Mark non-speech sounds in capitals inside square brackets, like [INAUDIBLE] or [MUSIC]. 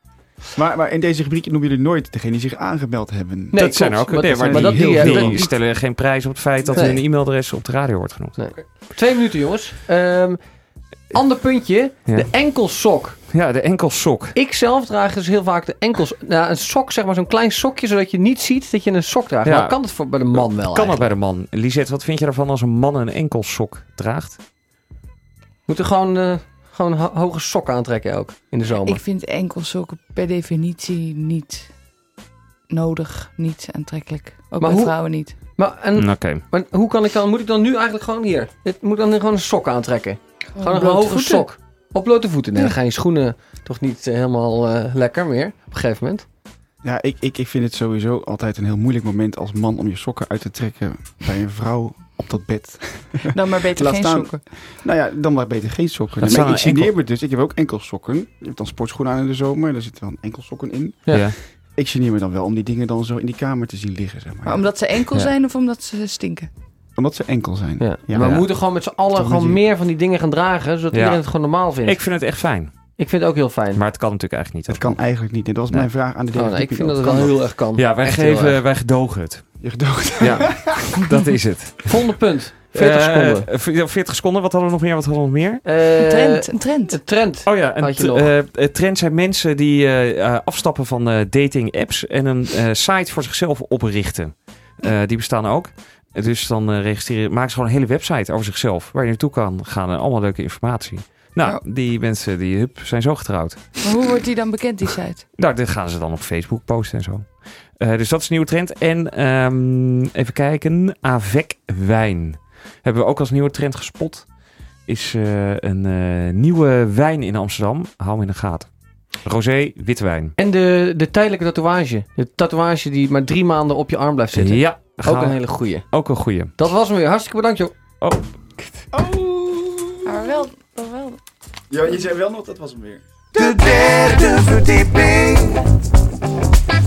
Maar, maar in deze rubriek noemen jullie nooit degene die zich aangemeld hebben. Nee, dat zijn er klopt, ook. Nee, dat maar zijn- die, maar dat die, die, eh, die dat- stellen geen prijs op het feit dat Nee. hun e-mailadres op de radio wordt genoemd. Twee minuten, jongens. Ehm, ander puntje. Ja. De enkelsok. Ja, de enkelsok. Ik zelf draag dus heel vaak de enkels... Nou, een sok, zeg maar zo'n klein sokje, zodat je niet ziet dat je een sok draagt. Ja. Nou, kan dat voor, bij de man wel Kan dat eigenlijk. bij de man. Lisette, wat vind je ervan als een man een enkelsok draagt? Moet er gewoon, eh, gewoon ho- hoge sokken aantrekken ook in de zomer. Ik vind enkelsokken per definitie niet nodig, niet aantrekkelijk. Ook Maar bij hoe- vrouwen niet. Maar, en, Hm. Oké. maar hoe kan ik dan... Moet ik dan nu eigenlijk gewoon hier... Dit moet ik dan gewoon een sok aantrekken. Gewoon een blote hoge voeten. sok. Op blote voeten. Nee, dan gaan je schoenen toch niet eh, helemaal eh, lekker meer. Op een gegeven moment. Ja, ik, ik, ik vind het sowieso altijd een heel moeilijk moment als man om je sokken uit te trekken bij een vrouw op dat bed. [LAUGHS] Dan maar beter Laat geen staan. sokken. Nou ja, dan maar beter geen sokken. Dat Nee, maar ik zou een geneer me dus. Ik heb ook enkelsokken. Je hebt dan sportschoenen aan in de zomer. en Daar zitten dan enkelsokken in. Ja. Ja. Ik geneer me dan wel om die dingen dan zo in die kamer te zien liggen. Zeg maar. Maar omdat ze enkel Ja. zijn of omdat ze stinken? Omdat ze enkel zijn. Ja. Ja. maar we Ja. moeten gewoon met z'n allen Toch gewoon met die- meer van die dingen gaan dragen, zodat Ja. iedereen het gewoon normaal vindt. Ik vind het echt fijn. Ik vind het ook heel fijn. Maar het kan natuurlijk eigenlijk niet. Het kan eigenlijk niet. En dat was mijn vraag aan de Oh, derde. nee, ik vind dat het wel heel erg kan. Ja, wij, Echt heel geven, erg. wij gedogen het. Je gedoogt. Ja, [LAUGHS] dat is het. Volgende punt. 40 Eh, seconden. eh, v- ja, 40 seconden. Wat hadden we nog meer? Wat hadden we nog meer? Eh, Een trend, een trend. Een trend. Oh ja, een Had je t- nog? eh, eh, trend zijn mensen die eh, eh, afstappen van eh, dating apps en een eh, site voor zichzelf oprichten. Eh, die bestaan ook. Eh, Dus dan eh, registreren, maken ze gewoon een hele website over zichzelf. Waar je naartoe kan gaan en allemaal leuke informatie. Nou, die mensen die hup, zijn zo getrouwd. Maar hoe wordt die dan bekend, [LAUGHS] die site? Nou, dit gaan ze dan op Facebook posten en zo. Eh, dus dat is een nieuwe trend. En ehm, even kijken. Avec wijn. Hebben we ook als nieuwe trend gespot. Is eh, een eh, nieuwe wijn in Amsterdam. Hou hem in de gaten. Rosé, witte wijn. En de, de tijdelijke tatoeage. De tatoeage die maar drie maanden op je arm blijft zitten. Ja, gaan Ook een we- hele goeie. ook een goeie. Dat was hem weer. Hartstikke bedankt, joh. Oh, Maar wel, wel, wel. Ja, je zei wel nog, dat was hem weer. De derde verdieping.